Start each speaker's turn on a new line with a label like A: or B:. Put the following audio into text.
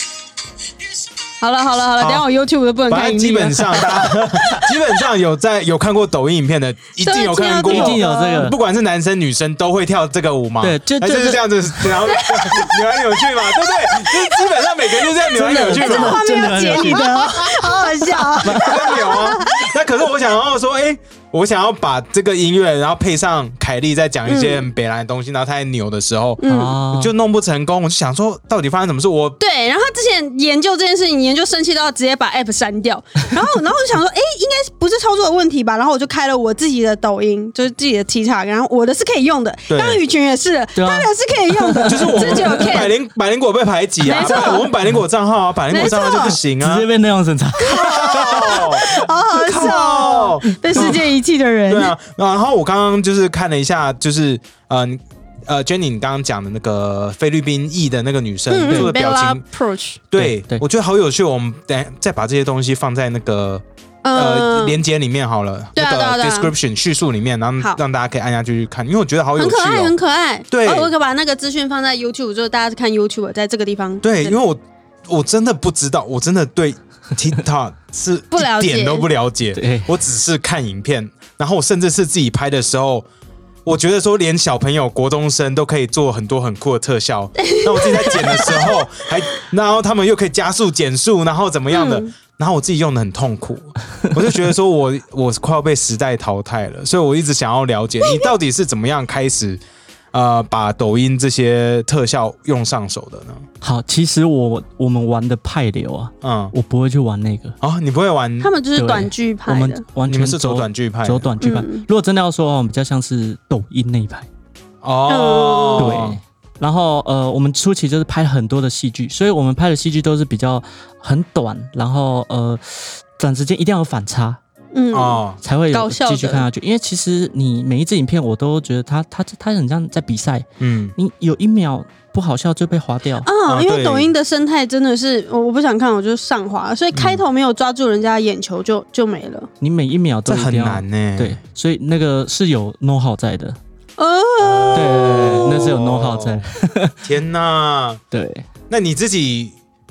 A: 好了好了好了，
B: 好
A: 等一下我 YouTube 都不能
B: 反
A: 看
B: 正
A: 盈
B: 基
A: 利了
B: 本。上大 家基本上有在有看过抖音影片的，一定有看过，
C: 一
A: 啊
C: 定有啊这个
B: 不管是男生女生都会跳这个舞嘛。
C: 对就
B: 哎
C: 就
B: 就是
C: 是
B: 这样子，然后 扭来扭去嘛，对不对？就是基本上每个人就这样扭来扭去
A: 哎这
B: 嘛
A: 个。画面
C: 真的
A: 要截你的哦， 好好笑哦。
B: 真有啊。 那可是我想要说，哎、我想要把这个音乐，然后配上凯莉在讲一些很北兰的东西，然后她在扭的时候，
A: 嗯，
C: 啊
B: 就弄不成功。我就想说，到底发生什么事？ 我
A: 对，然后他之前研究这件事情，研究生气到直接把 app 删掉。 然后，然后我就想说，哎、应该不是操作的问题吧？然后我就开了我自己的抖音，就是自己的 TikTok，然后我的是可以用的，
B: 对
A: 刚刚雨群也是，
C: 对
A: 他
C: 啊
A: 的是可以用的，
B: 就是我
A: 这就有
B: 们
A: can
B: 百灵百灵果被排挤啊，
A: 没错
B: 我们百灵果账号啊，百灵果账号就不行啊
C: 直接。被内容审查。
A: 好好笑哦，
B: 靠
A: 被世界遗弃的人。
B: 对啊，然后我刚刚就是看了一下，就是嗯呃 j e n n y 你刚刚讲的那个菲律宾裔的那个女生
A: 嗯
B: 做的
A: 嗯
B: 啊表
A: ，Bella
B: 情，
A: Approach，
B: 对
C: 对对
B: 我觉得好有趣哦。我们等一下再把这些东西放在那个呃，连接里面好了，
A: 嗯对啊对啊对
B: 那个
A: 啊
B: description 叙述里面，然
A: 好
B: 后让大家可以按下去去看，因为我觉得好有
A: 很
B: 趣
A: 可爱，很
B: 哦。
A: 可爱。
B: 对
A: 哦我可把那个资讯放在 YouTube，就是大家看 YouTube，在这个地方。
B: 对，因为我我真的不知道，我真的对 TikTok 是
A: 不了解
B: 一点都不了解
C: 对。
B: 我只是看影片，然后我甚至是自己拍的时候，我觉得说连小朋友、国中生都可以做很多很酷的 特效。那我自己在剪的时候，还然后他们又可以加速、减速，然后怎么样的。
A: 嗯
B: 然后我自己用的很痛苦，我就觉得说我我快要被时代淘汰了，所以我一直想要了解 你到底是怎么样开始，呃，把抖音这些特效用上手的呢？
C: 好，其实我我们玩的派流啊，
B: 嗯，
C: 我不会去玩那个，
B: 哦，你不会玩
A: 他们就是
C: 对
A: 短剧
C: 我
A: 拍的
C: 们，完
B: 你
C: 全
B: 们是走短剧派的，
C: 走短剧派。
A: 嗯
C: 如果真的要说的话，我们比较像是抖音那一派。对，
B: 哦，
C: 然后呃，我们初期就是拍很多的戏剧，所以我们拍的戏剧都是比较很短，然后呃，短时间一定要有反差。
A: 嗯，
B: 哦，
C: 才会
A: 搞
C: 有
A: 笑的
C: 继续看下去，因为其实你每一支影片，我都觉得它它它很像在比赛，
B: 嗯，
C: 你有一秒不好笑就被划掉。
A: 啊，
B: 啊
A: 因为
B: 对
A: 抖音的生态真的是，我我不想看，我就上滑，所以开头没有抓住人家的眼球就就没了。
C: 你每一秒都
B: 这
C: 一
B: 很
C: 定要
B: 难呢。
C: 对，所以那个是有 no 好在的，
A: 哦，
C: 对对对对那是有 know-how 在。
B: 天哪，
C: 对，
B: 那你自己，